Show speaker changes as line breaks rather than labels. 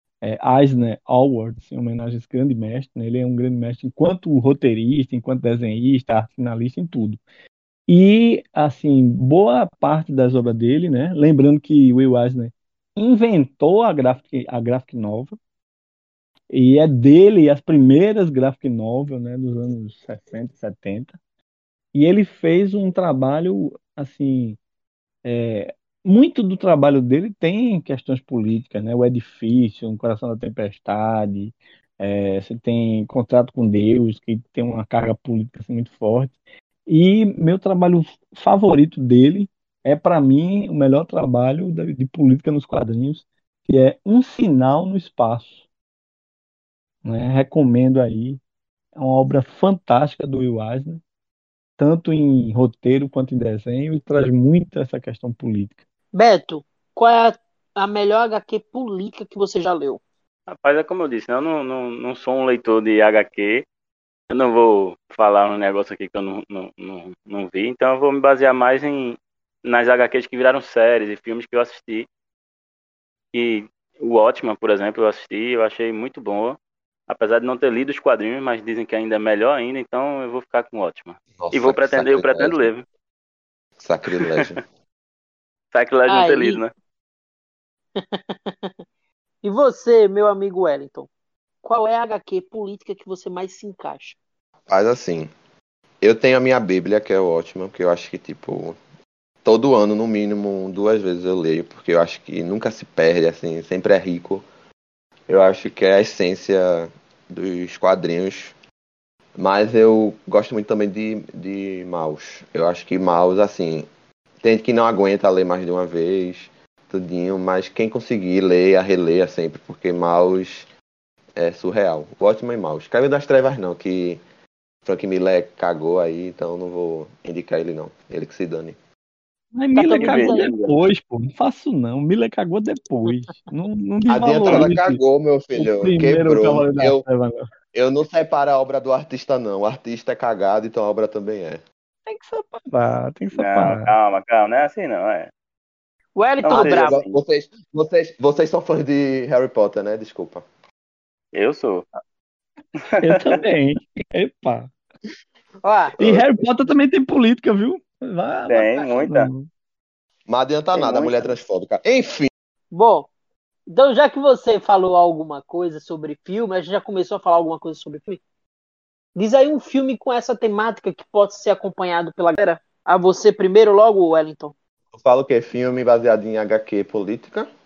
é, Eisner Awards, em homenagem a esse grande mestre, né? Ele é um grande mestre enquanto roteirista, enquanto desenhista, arte finalista, em tudo. E, assim, boa parte das obras dele, né? Lembrando que Will Eisner inventou a graphic, a graphic novel, e é dele as primeiras graphic novel, né, dos anos 60 e 70. E ele fez um trabalho, assim, é, muito do trabalho dele tem questões políticas, né? O Edifício, O Coração da Tempestade, é, você tem Contrato com Deus, que tem uma carga política assim, muito forte. E meu trabalho favorito dele é, para mim, o melhor trabalho de política nos quadrinhos, que é Um Sinal no Espaço. né? Recomendo aí. É uma obra fantástica do Will Eisner, tanto em roteiro quanto em desenho, e traz muito essa questão política.
Beto, qual é a, a melhor HQ política que você já leu?
Rapaz, é como eu disse, né? eu não, não, não sou um leitor de HQ. Eu não vou falar um negócio aqui que eu não, não, não, não vi. Então eu vou me basear mais em nas HQs que viraram séries e filmes que eu assisti. E o Watchmen, por exemplo, eu assisti, eu achei muito bom. Apesar de não ter lido os quadrinhos, mas dizem que ainda é melhor ainda, então eu vou ficar com.
Nossa,
E vou pretender, eu pretendo ler.
Sacrilégio.
Sacrilégio ter
Aí.
lido, né?
E você, meu amigo Wellington, qual é a HQ política que você mais se encaixa?
Faz assim. Eu tenho a minha Bíblia, que é ótima, que eu acho que, tipo, todo ano, no mínimo, duas vezes eu leio, porque eu acho que nunca se perde, assim, sempre é rico. Eu acho que é a essência dos quadrinhos. Mas eu gosto muito também de, de Maus. Eu acho que Maus, assim, tem gente que não aguenta ler mais de uma vez, tudinho, mas quem conseguir, leia, releia sempre, porque Maus é surreal. Ótimo e Maus. Caiu das Trevas não, que Frank Miller cagou aí, então não vou indicar ele não. Ele que se dane.
Mas Miller
todo
cagou
mundo aí.
depois, pô. Não faço não. Miller cagou depois. Não, não
A Adiantada
desvalorize
cagou, meu filho. Quebrou. Eu, eu não separo a obra do artista, não. O artista é cagado, então a obra também é.
Tem que separar, tem que
Não,
separar.
calma, calma, não é assim não, é.
Wellington
Não,
Brabo.
assim.
Vocês, vocês, vocês são fãs de Harry Potter, né? Desculpa.
Eu sou.
Eu também. Epa.
Ó,
E Harry Potter também tem política, viu? Vai,
Tem,
vai
muita.
não.
Adianta
Tem
nada, a
muita.
mulher transfóbica. Enfim,
bom, então já que você falou alguma coisa sobre filme, a gente já começou a falar alguma coisa sobre filme. Diz aí um filme com essa temática que pode ser acompanhado pela galera. A você primeiro, logo, Wellington.
eu falo que é filme baseado em HQ política.